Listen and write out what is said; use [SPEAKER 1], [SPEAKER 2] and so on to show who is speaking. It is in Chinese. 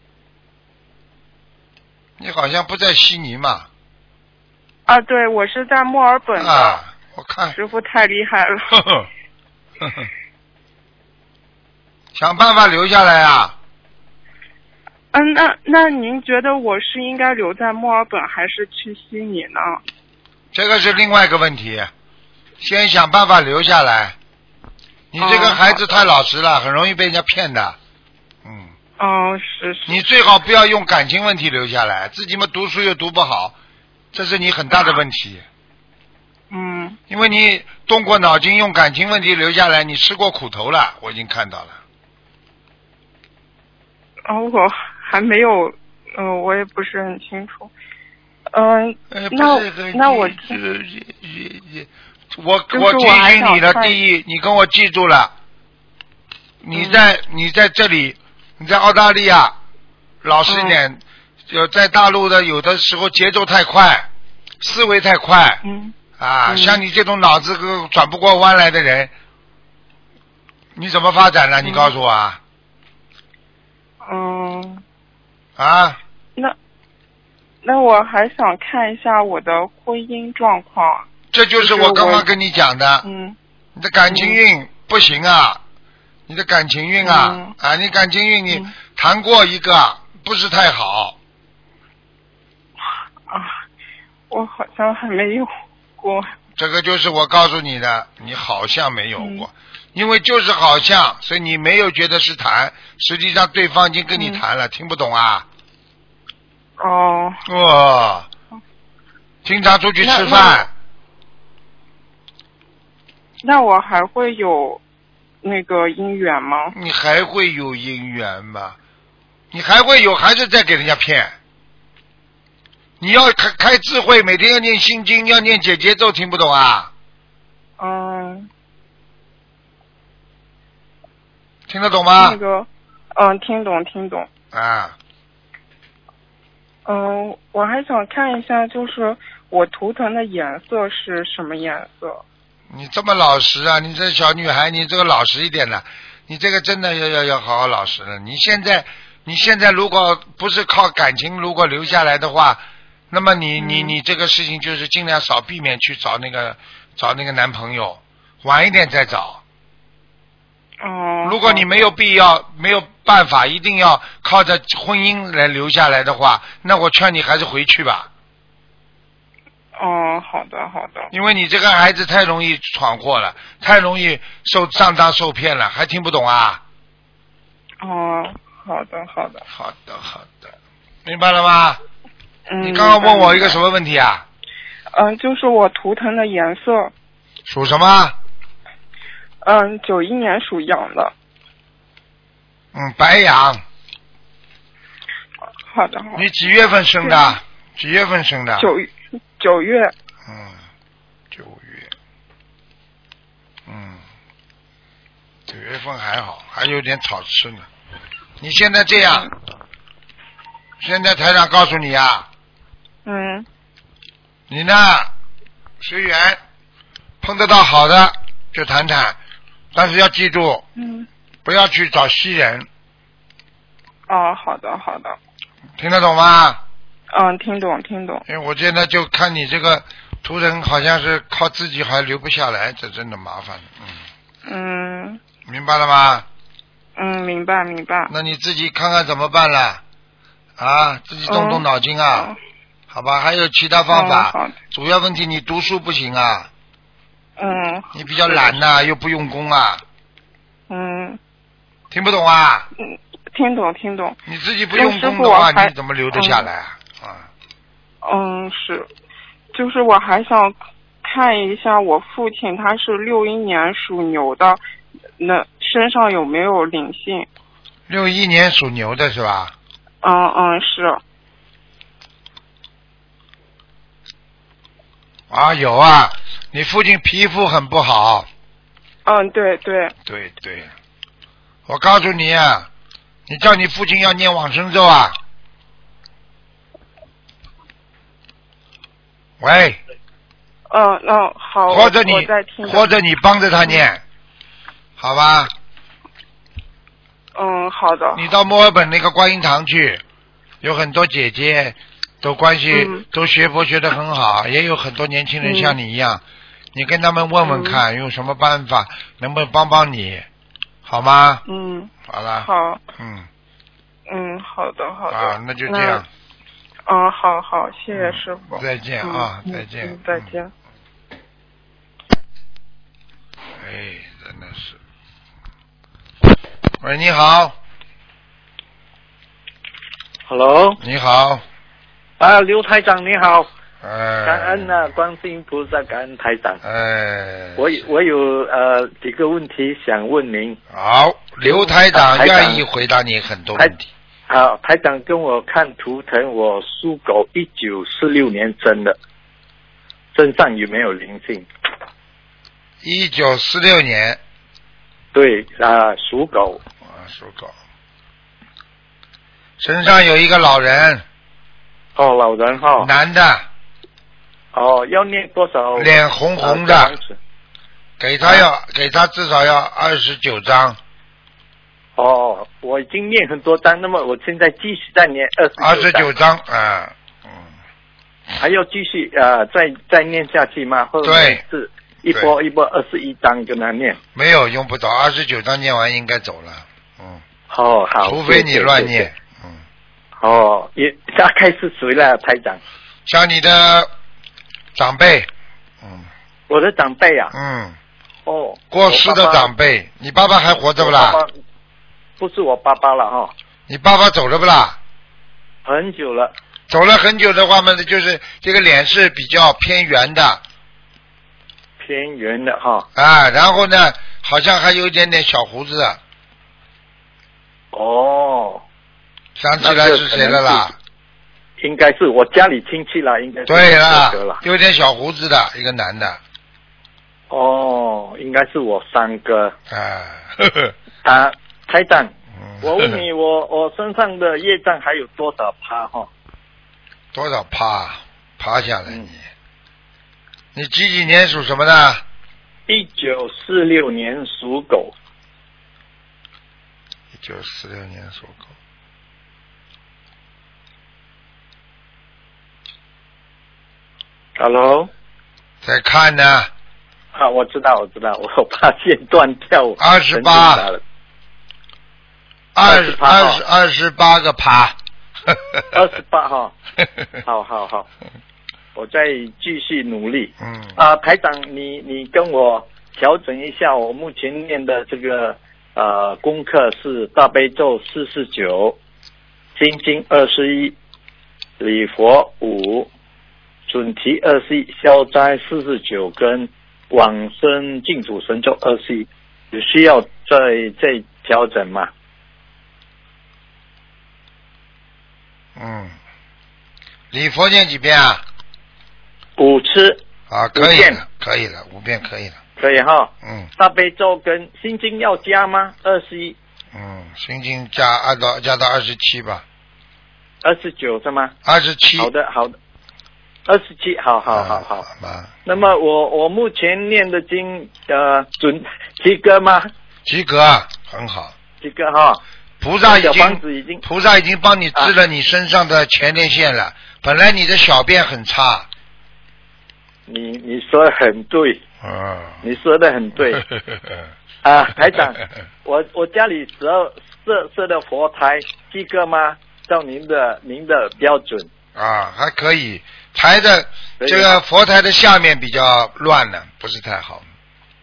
[SPEAKER 1] 你好像不在悉尼嘛？
[SPEAKER 2] 啊，对，我是在墨尔本的。
[SPEAKER 1] 啊，我看，
[SPEAKER 2] 师傅太厉害了。
[SPEAKER 1] 呵呵，呵呵，想办法留下来啊！
[SPEAKER 2] 嗯，那那您觉得我是应该留在墨尔本还是去悉尼呢？
[SPEAKER 1] 这个是另外一个问题，先想办法留下来。你这个
[SPEAKER 2] 哦
[SPEAKER 1] 孩子太老实了，很容易被人家骗的。嗯，
[SPEAKER 2] 嗯，是是。
[SPEAKER 1] 你最好不要用感情问题留下来，自己嘛读书又读不好，这是你很大的问题。
[SPEAKER 2] 嗯
[SPEAKER 1] 因为你动过脑筋，用感情问题留下来，你吃过苦头了，我已经看到了。
[SPEAKER 2] 然后哦我还没有，嗯、我也不是很清楚。嗯、
[SPEAKER 1] 呃、
[SPEAKER 2] 那
[SPEAKER 1] 不是很
[SPEAKER 2] 那我
[SPEAKER 1] 这也也也，我
[SPEAKER 2] 就是
[SPEAKER 1] 我
[SPEAKER 2] 我
[SPEAKER 1] 提
[SPEAKER 2] 还
[SPEAKER 1] 醒你
[SPEAKER 2] 想
[SPEAKER 1] 了，
[SPEAKER 2] 看
[SPEAKER 1] 第一，你跟我记住了，
[SPEAKER 2] 嗯
[SPEAKER 1] 你在、你在这里，你在澳大利亚，老实一
[SPEAKER 2] 嗯
[SPEAKER 1] 点，有在大陆的有的时候节奏太快，思维太快
[SPEAKER 2] 嗯
[SPEAKER 1] 啊，
[SPEAKER 2] 嗯
[SPEAKER 1] 像你这种脑子个转不过弯来的人，你怎么发展呢？你
[SPEAKER 2] 嗯
[SPEAKER 1] 告诉我啊、
[SPEAKER 2] 嗯，
[SPEAKER 1] 啊！
[SPEAKER 2] 那那我还想看一下我的婚姻状况。
[SPEAKER 1] 这就是我刚刚跟你讲的，
[SPEAKER 2] 嗯
[SPEAKER 1] 你的感情运不行啊，你的感情运啊、
[SPEAKER 2] 嗯
[SPEAKER 1] 啊，你感情运你
[SPEAKER 2] 嗯
[SPEAKER 1] 谈过一个不是太好，
[SPEAKER 2] 啊，我好像还没有过。
[SPEAKER 1] 这个就是我告诉你的，你好像没有过，
[SPEAKER 2] 嗯
[SPEAKER 1] 因为就是好像，所以你没有觉得是谈，实际上对方已经跟
[SPEAKER 2] 嗯
[SPEAKER 1] 你谈了，听不懂啊？
[SPEAKER 2] 哦，
[SPEAKER 1] 哇、经常出去
[SPEAKER 2] 那
[SPEAKER 1] 吃饭，
[SPEAKER 2] 那我还会有那个姻缘吗？
[SPEAKER 1] 你还会有姻缘吗？你还会有，还是在给人家骗？你要开开智慧，每天要念心经，要念解节奏，听不懂啊？
[SPEAKER 2] 嗯，
[SPEAKER 1] 听得懂吗
[SPEAKER 2] 那？个，嗯，听懂听懂。
[SPEAKER 1] 啊，
[SPEAKER 2] 嗯，我还想看一下，就是我图腾的颜色是什么颜色？
[SPEAKER 1] 你这么老实啊！你这小女孩，你这个老实一点的，你这个真的要要要好好老实了。你现在，你现在如果不是靠感情，如果留下来的话，那么你你
[SPEAKER 2] 嗯
[SPEAKER 1] 你这个事情就是尽量少避免去找那个找那个男朋友，晚一点再找。
[SPEAKER 2] 嗯，
[SPEAKER 1] 如果你没有必要、没有办法，一定要靠着婚姻来留下来的话，那我劝你还是回去吧，
[SPEAKER 2] 嗯，好的好的，
[SPEAKER 1] 因为你这个孩子太容易闯祸了，太容易受上当受骗了，还听不懂啊？
[SPEAKER 2] 哦，好的好的。
[SPEAKER 1] 好的，好的，明白了吗？
[SPEAKER 2] 嗯，
[SPEAKER 1] 你刚刚问我一个什
[SPEAKER 2] 么？
[SPEAKER 1] 么问题啊？
[SPEAKER 2] 嗯，就是我图腾的颜色，
[SPEAKER 1] 属什么？
[SPEAKER 2] 嗯，九一年属羊的。
[SPEAKER 1] 嗯，白羊。
[SPEAKER 2] 好的好的
[SPEAKER 1] 你啊几月份生的？几月份生的？
[SPEAKER 2] 九九月，
[SPEAKER 1] 嗯，九月，嗯，九月份还好，还有点草吃呢。你现在这样，现在台长告诉你啊，
[SPEAKER 2] 嗯
[SPEAKER 1] 你呢，随缘，碰得到好的就谈谈，但是要记住，
[SPEAKER 2] 嗯，
[SPEAKER 1] 不要去找西人，
[SPEAKER 2] 哦，好的好的，
[SPEAKER 1] 听得懂吗？
[SPEAKER 2] 嗯，听懂听懂。
[SPEAKER 1] 因为我现在就看你这个图腾，好像是靠自己还留不下来，这真的麻烦。嗯，
[SPEAKER 2] 嗯
[SPEAKER 1] 明白了吗？
[SPEAKER 2] 嗯，明白明白。
[SPEAKER 1] 那你自己看看怎么办了，啊，自己动动
[SPEAKER 2] 嗯
[SPEAKER 1] 脑筋啊，
[SPEAKER 2] 嗯
[SPEAKER 1] 好吧？还有其他方
[SPEAKER 2] 嗯好
[SPEAKER 1] 法
[SPEAKER 2] 的，
[SPEAKER 1] 主要问题你读书不行啊，
[SPEAKER 2] 嗯
[SPEAKER 1] 你比较懒呐、又不用功啊，
[SPEAKER 2] 嗯
[SPEAKER 1] 听不懂啊？
[SPEAKER 2] 嗯，听懂听懂。
[SPEAKER 1] 你自己不
[SPEAKER 2] 那
[SPEAKER 1] 用
[SPEAKER 2] 师
[SPEAKER 1] 功
[SPEAKER 2] 傅
[SPEAKER 1] 的
[SPEAKER 2] 我
[SPEAKER 1] 话，
[SPEAKER 2] 还
[SPEAKER 1] 你怎么留得下来啊？啊，
[SPEAKER 2] 嗯，是，就是我还想看一下我父亲，他是六一年属牛的，那身上有没有灵性？
[SPEAKER 1] 六一年属牛的是吧？
[SPEAKER 2] 嗯嗯，是，
[SPEAKER 1] 啊，有啊，你父亲皮肤很不好。
[SPEAKER 2] 嗯对对，
[SPEAKER 1] 对对，我告诉你啊，你叫你父亲要念往生咒啊。喂，
[SPEAKER 2] 嗯嗯好，
[SPEAKER 1] 或者
[SPEAKER 2] 我
[SPEAKER 1] 你
[SPEAKER 2] 我在听着，
[SPEAKER 1] 或者你帮着他念，好吧？
[SPEAKER 2] 嗯好的，
[SPEAKER 1] 你到墨尔本那个观音堂去，有很多姐姐都关系、
[SPEAKER 2] 嗯
[SPEAKER 1] 都学佛学得很好，也有很多年轻人像你一
[SPEAKER 2] 嗯
[SPEAKER 1] 样，你跟他们问问看，用什么办法能不能帮帮你，好吗？
[SPEAKER 2] 嗯
[SPEAKER 1] 好了，
[SPEAKER 2] 好，
[SPEAKER 1] 嗯，
[SPEAKER 2] 嗯好的好的，
[SPEAKER 1] 啊，那就这样，
[SPEAKER 2] 嗯好好，谢谢师傅，
[SPEAKER 1] 再见啊，
[SPEAKER 2] 嗯
[SPEAKER 1] 再见，
[SPEAKER 2] 嗯再见。
[SPEAKER 1] 嗯。哎，真的是。喂，你好，
[SPEAKER 3] Hello，
[SPEAKER 1] 你好，
[SPEAKER 3] 啊，刘台长你好，
[SPEAKER 1] 呃，
[SPEAKER 3] 感恩啊，观世音菩萨，感恩台长。
[SPEAKER 1] 哎，
[SPEAKER 3] 我有我有呃几个问题想问您
[SPEAKER 1] 好，刘台长
[SPEAKER 3] 台长
[SPEAKER 1] 愿意回答你很多问题。
[SPEAKER 3] 啊，台长跟我看图腾，我属狗，一九四六年生的，身上有没有灵性？
[SPEAKER 1] 一九四六年，
[SPEAKER 3] 对啊，属狗
[SPEAKER 1] 啊，属狗，身上有一个老人，
[SPEAKER 3] 哦，老人哈、哦，
[SPEAKER 1] 男的，
[SPEAKER 3] 哦，要念多少？
[SPEAKER 1] 脸红红的
[SPEAKER 3] 啊小房子
[SPEAKER 1] 给他要给他至少要二十九张，
[SPEAKER 3] 哦，我已经念很多章，那么我现在继续再念二十
[SPEAKER 1] 二十九张啊，嗯，
[SPEAKER 3] 还要继续呃，再再念下去吗？或者
[SPEAKER 1] 对
[SPEAKER 3] 是一波一波二十一章跟他念。
[SPEAKER 1] 没有用不着，二十九张念完应该走了，嗯，
[SPEAKER 3] 哦，好，
[SPEAKER 1] 除非你
[SPEAKER 3] 谢谢
[SPEAKER 1] 乱。
[SPEAKER 3] 谢
[SPEAKER 1] 念
[SPEAKER 3] 谢，
[SPEAKER 1] 嗯，
[SPEAKER 3] 哦，也大概是谁了，台长？
[SPEAKER 1] 像你的长辈，嗯
[SPEAKER 3] 我的长辈啊，
[SPEAKER 1] 嗯，
[SPEAKER 3] 哦，
[SPEAKER 1] 过世的长辈，你爸爸还活着
[SPEAKER 3] 对
[SPEAKER 1] 不啦？
[SPEAKER 3] 不是我爸爸了哈、
[SPEAKER 1] 你爸爸走了不啦？
[SPEAKER 3] 很久了。
[SPEAKER 1] 走了很久的话嘛，那就是这个脸是比较偏圆的，
[SPEAKER 3] 偏圆的哈、
[SPEAKER 1] 啊，然后呢，好像还有一点点小胡子，
[SPEAKER 3] 哦，
[SPEAKER 1] 想起来是谁的啦？
[SPEAKER 3] 应该是我家里亲戚啦，应该是
[SPEAKER 1] 对
[SPEAKER 3] 啦
[SPEAKER 1] 啦，，有点小胡子的一个男的，
[SPEAKER 3] 哦，应该是我三哥
[SPEAKER 1] 啊， 呵呵
[SPEAKER 3] 啊，台长，
[SPEAKER 1] 嗯
[SPEAKER 3] 我问你，我我身上的业障还有多少趴哈、
[SPEAKER 1] 多少趴趴下来
[SPEAKER 3] 嗯
[SPEAKER 1] 你？你几几年属什么的？
[SPEAKER 3] 一九四六年属狗，
[SPEAKER 1] 一九四六年属狗。
[SPEAKER 3] Hello，
[SPEAKER 1] 再看呢，
[SPEAKER 3] 啊，我知道，我知道，我怕线断掉。我
[SPEAKER 1] 28
[SPEAKER 3] 神经打了
[SPEAKER 1] 二
[SPEAKER 3] 28
[SPEAKER 1] 二
[SPEAKER 3] 号
[SPEAKER 1] 十二十八个趴，
[SPEAKER 3] 二十八哈，
[SPEAKER 1] 好，
[SPEAKER 3] 好好好，我再继续努力。
[SPEAKER 1] 嗯，
[SPEAKER 3] 啊，台长，你你跟我调整一下，我目前念的这个呃功课是大悲咒四四九，心经二十一，礼佛五，准提二十一，消灾四十九跟往生净土神咒二十一，有需要再再调整吗？
[SPEAKER 1] 嗯，礼佛念几遍啊？
[SPEAKER 3] 五次
[SPEAKER 1] 啊，可
[SPEAKER 3] 五
[SPEAKER 1] 以了
[SPEAKER 3] 遍，
[SPEAKER 1] 可以了，五遍可以了。
[SPEAKER 3] 可以哈，
[SPEAKER 1] 嗯
[SPEAKER 3] 大悲咒跟心经要加吗？二十一、
[SPEAKER 1] 嗯，心经加按到加到二十七吧，
[SPEAKER 3] 二十九是吗？
[SPEAKER 1] 二十七。
[SPEAKER 3] 好的，好的，二十七，好好好好。
[SPEAKER 1] 啊吧，
[SPEAKER 3] 那么我我目前念的经呃准及格吗？
[SPEAKER 1] 及格啊，很好。
[SPEAKER 3] 及格哈。
[SPEAKER 1] 菩萨已
[SPEAKER 3] 小房
[SPEAKER 1] 经
[SPEAKER 3] 子已经啊
[SPEAKER 1] 菩萨已经帮你治了你身上的前列腺了，本来你的小便很差，
[SPEAKER 3] 你你说的很对，
[SPEAKER 1] 嗯，
[SPEAKER 3] 你说的很 对啊，台长，我我家里只要设设的佛台七个吗？照您的您的标准，
[SPEAKER 1] 啊，还可以，台的
[SPEAKER 3] 可以啊
[SPEAKER 1] 这个佛台的下面比较乱了，不是太好，